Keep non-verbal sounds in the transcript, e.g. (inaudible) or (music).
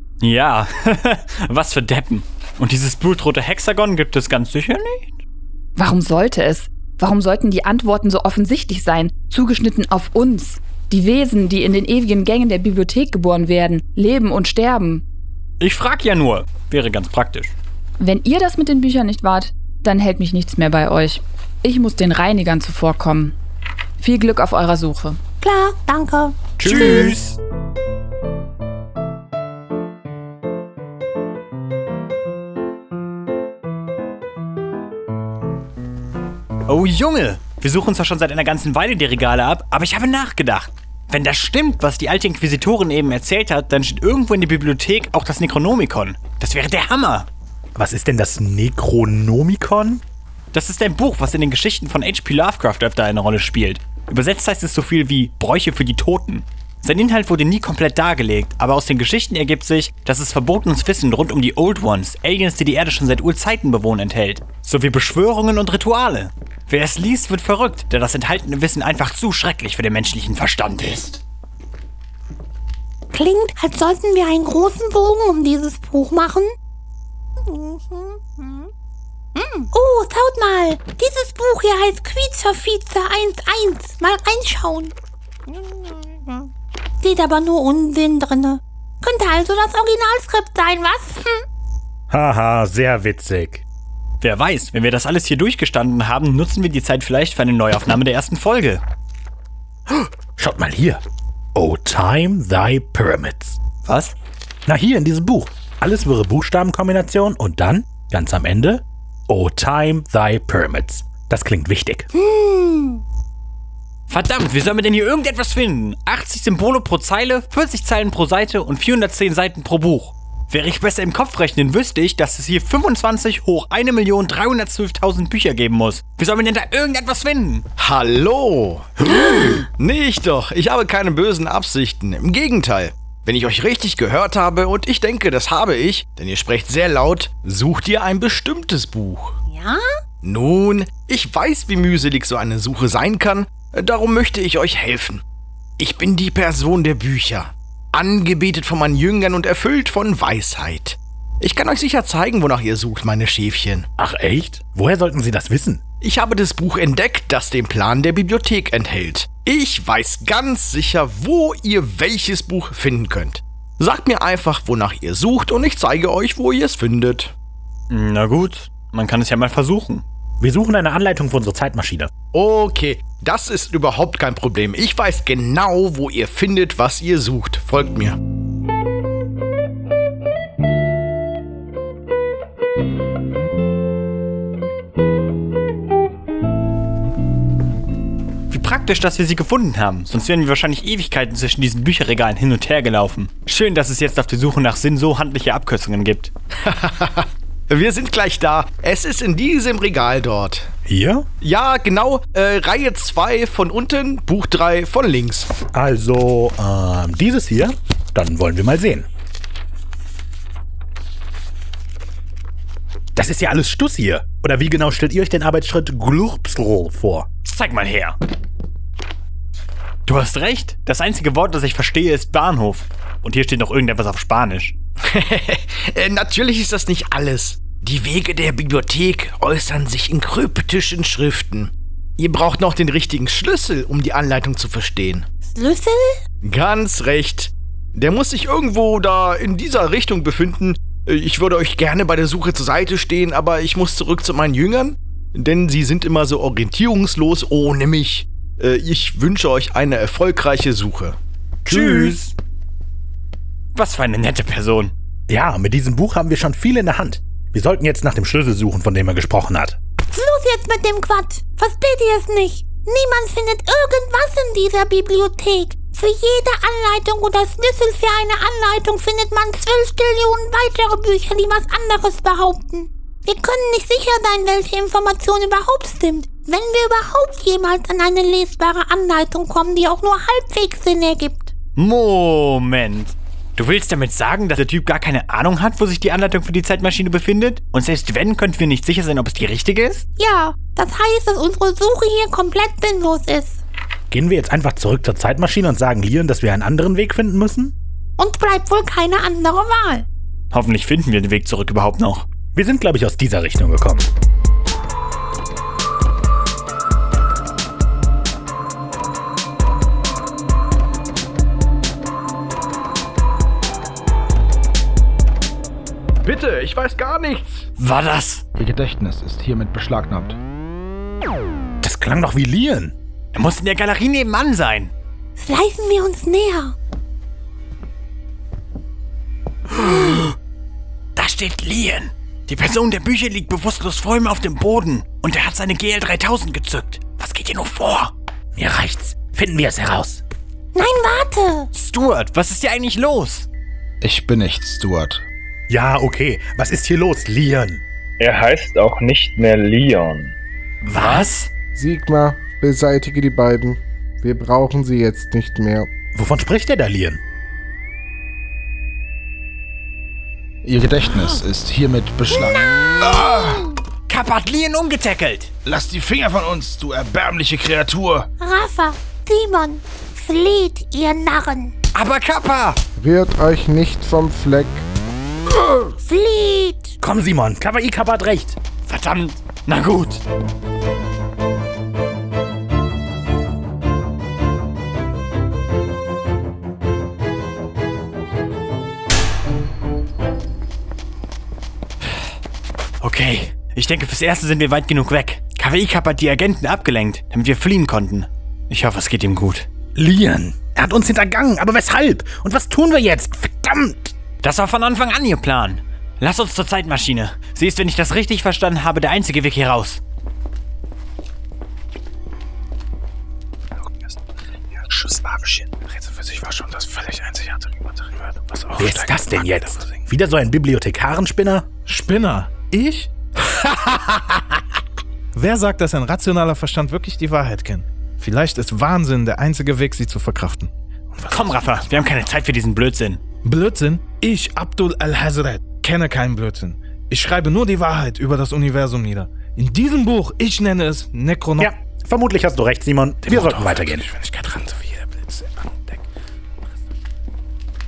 Ja, (laughs) was für Deppen. Und dieses blutrote Hexagon gibt es ganz sicher nicht. Warum sollte es? Warum sollten die Antworten so offensichtlich sein, zugeschnitten auf uns? Die Wesen, die in den ewigen Gängen der Bibliothek geboren werden, leben und sterben. Ich frag ja nur. Wäre ganz praktisch. Wenn ihr das mit den Büchern nicht wart, dann hält mich nichts mehr bei euch. Ich muss den Reinigern zuvorkommen. Viel Glück auf eurer Suche. Klar, danke. Tschüss. Oh Junge, wir suchen zwar schon seit einer ganzen Weile die Regale ab, aber ich habe nachgedacht. Wenn das stimmt, was die alte Inquisitorin eben erzählt hat, dann steht irgendwo in der Bibliothek auch das Necronomicon. Das wäre der Hammer. Was ist denn das Necronomicon? Das ist ein Buch, was in den Geschichten von H.P. Lovecraft öfter eine Rolle spielt. Übersetzt heißt es so viel wie Bräuche für die Toten. Sein Inhalt wurde nie komplett dargelegt, aber aus den Geschichten ergibt sich, dass es verbotenes Wissen rund um die Old Ones, Aliens, die die Erde schon seit Urzeiten bewohnen, enthält, sowie Beschwörungen und Rituale. Wer es liest, wird verrückt, da das enthaltene Wissen einfach zu schrecklich für den menschlichen Verstand ist. Klingt, als sollten wir einen großen Bogen um dieses Buch machen. Oh, schaut mal. Dieses Buch hier heißt Quietscherfietzer 11. Mal reinschauen. Steht aber nur Unsinn drinne. Könnte also das Originalskript sein, was? Hm. Haha, sehr witzig. Wer weiß, wenn wir das alles hier durchgestanden haben, nutzen wir die Zeit vielleicht für eine Neuaufnahme der ersten Folge. Schaut mal hier. O Time Thy Pyramids. Was? Na hier in diesem Buch. Alles wirre Buchstabenkombination und dann, ganz am Ende, Oh, O Time Thy Pyramids. Das klingt wichtig. Verdammt, wie sollen wir denn hier irgendetwas finden? 80 Symbole pro Zeile, 40 Zeilen pro Seite und 410 Seiten pro Buch. Wäre ich besser im Kopf rechnen, wüsste ich, dass es hier 25 hoch 1.312.000 Bücher geben muss. Wie sollen wir denn da irgendetwas finden? Hallo! Nicht doch, ich habe keine bösen Absichten. Im Gegenteil. Wenn ich euch richtig gehört habe, und ich denke, das habe ich, denn ihr sprecht sehr laut, sucht ihr ein bestimmtes Buch. Ja? Nun, ich weiß, wie mühselig so eine Suche sein kann, darum möchte ich euch helfen. Ich bin die Person der Bücher, angebetet von meinen Jüngern und erfüllt von Weisheit. Ich kann euch sicher zeigen, wonach ihr sucht, meine Schäfchen. Ach echt? Woher sollten Sie das wissen? Ich habe das Buch entdeckt, das den Plan der Bibliothek enthält. Ich weiß ganz sicher, wo ihr welches Buch finden könnt. Sagt mir einfach, wonach ihr sucht, und ich zeige euch, wo ihr es findet. Hm, Na gut, man kann es ja mal versuchen. Wir suchen eine Anleitung für unsere Zeitmaschine. Okay, das ist überhaupt kein Problem. Ich weiß genau, wo ihr findet, was ihr sucht. Folgt mir. Wie praktisch, dass wir sie gefunden haben. Sonst wären wir wahrscheinlich Ewigkeiten zwischen diesen Bücherregalen hin und her gelaufen. Schön, dass es jetzt auf der Suche nach Sinn so handliche Abkürzungen gibt. Wir sind gleich da. Es ist in diesem Regal dort. Hier? Ja, genau. Äh, Reihe 2 von unten, Buch 3 von links. (laughs) Also, ähm, dieses hier? Dann wollen wir mal sehen. Das ist ja alles Stuss hier. Oder wie genau stellt ihr euch den Arbeitsschritt Glurpsroll vor? Zeig mal her. Du hast recht. Das einzige Wort, das ich verstehe, ist Bahnhof. Und hier steht noch irgendetwas auf Spanisch. Äh, natürlich ist das nicht alles. Die Wege der Bibliothek äußern sich in kryptischen Schriften. Ihr braucht noch den richtigen Schlüssel, um die Anleitung zu verstehen. Schlüssel? Ganz recht. Der muss sich irgendwo da in dieser Richtung befinden. Äh, Ich würde euch gerne bei der Suche zur Seite stehen, aber ich muss zurück zu meinen Jüngern, denn sie sind immer so orientierungslos ohne mich. Äh, Ich wünsche euch eine erfolgreiche Suche. Tschüss. Was für eine nette Person. Ja, mit diesem Buch haben wir schon viel in der Hand. Wir sollten jetzt nach dem Schlüssel suchen, von dem er gesprochen hat. Was ist los jetzt mit dem Quatsch? Versteht ihr es nicht? Niemand findet irgendwas in dieser Bibliothek. Für jede Anleitung oder Schlüssel für eine Anleitung findet man zwölf Trillionen weitere Bücher, die was anderes behaupten. Wir können nicht sicher sein, welche Information überhaupt stimmt. Wenn wir überhaupt jemals an eine lesbare Anleitung kommen, die auch nur halbwegs Sinn ergibt. Moment. Du willst damit sagen, dass der Typ gar keine Ahnung hat, wo sich die Anleitung für die Zeitmaschine befindet? Und selbst wenn, könnten wir nicht sicher sein, ob es die richtige ist? Ja, das heißt, dass unsere Suche hier komplett sinnlos ist. Gehen wir jetzt einfach zurück zur Zeitmaschine und sagen Lian, dass wir einen anderen Weg finden müssen? Uns bleibt wohl keine andere Wahl. Hoffentlich finden wir den Weg zurück überhaupt noch. Wir sind, glaube ich, aus dieser Richtung gekommen. Bitte, ich weiß gar nichts. War das? Ihr Gedächtnis ist hiermit beschlagnahmt. Das klang doch wie Lian. Er muss in der Galerie nebenan sein. Schleifen wir uns näher. Da steht Lian. Die Person der Bücher liegt bewusstlos vor ihm auf dem Boden. Und er hat seine GL3000 gezückt. Was geht hier nur vor? Mir reicht's. Finden wir es heraus. Nein, warte! Stuart, was ist hier eigentlich los? Ich bin nicht Stuart. Ja, okay. Was ist hier los, Lian? Er heißt auch nicht mehr Leon. Was? Sigma, beseitige die beiden. Wir brauchen sie jetzt nicht mehr. Wovon spricht der da, Lian? Ihr Gedächtnis ist hiermit beschlagnahmt. Kapp hat Lian umgetackelt. Lass die Finger von uns, du erbärmliche Kreatur! Rafa, Simon, flieht, ihr Narren! Aber Kappa! Rührt euch nicht vom Fleck. Flieht! Komm, Simon. Kawaii Kappa hat recht. Verdammt. Na gut. Okay. Ich denke, fürs Erste sind wir weit genug weg. KWI Cup hat die Agenten abgelenkt, damit wir fliehen konnten. Ich hoffe, es geht ihm gut. Lian. Er hat uns hintergangen. Aber weshalb? Und was tun wir jetzt? Verdammt. Das war von Anfang an ihr Plan. Lass uns zur Zeitmaschine. Sie ist, wenn ich das richtig verstanden habe, der einzige Weg hier raus. jugoslawischen Rätsel für sich war schon das völlig einzigartige Material, um was auch Wer ist das denn jetzt? Wieder so ein Bibliothekarenspinner? Spinner. Ich? (laughs) Wer sagt, dass ein rationaler Verstand wirklich die Wahrheit kennt? Vielleicht ist Wahnsinn der einzige Weg, sie zu verkraften. Komm, Rafa, wir haben keine Zeit für diesen Blödsinn. Blödsinn? Ich, Abdul al-Hazret, kenne keinen Blödsinn. Ich schreibe nur die Wahrheit über das Universum nieder. In diesem Buch, ich nenne es Necronom. Ja, vermutlich hast du recht, Simon. Wir sollten weitergehen. Geschwindigkeit ran, so wie jeder Blitz.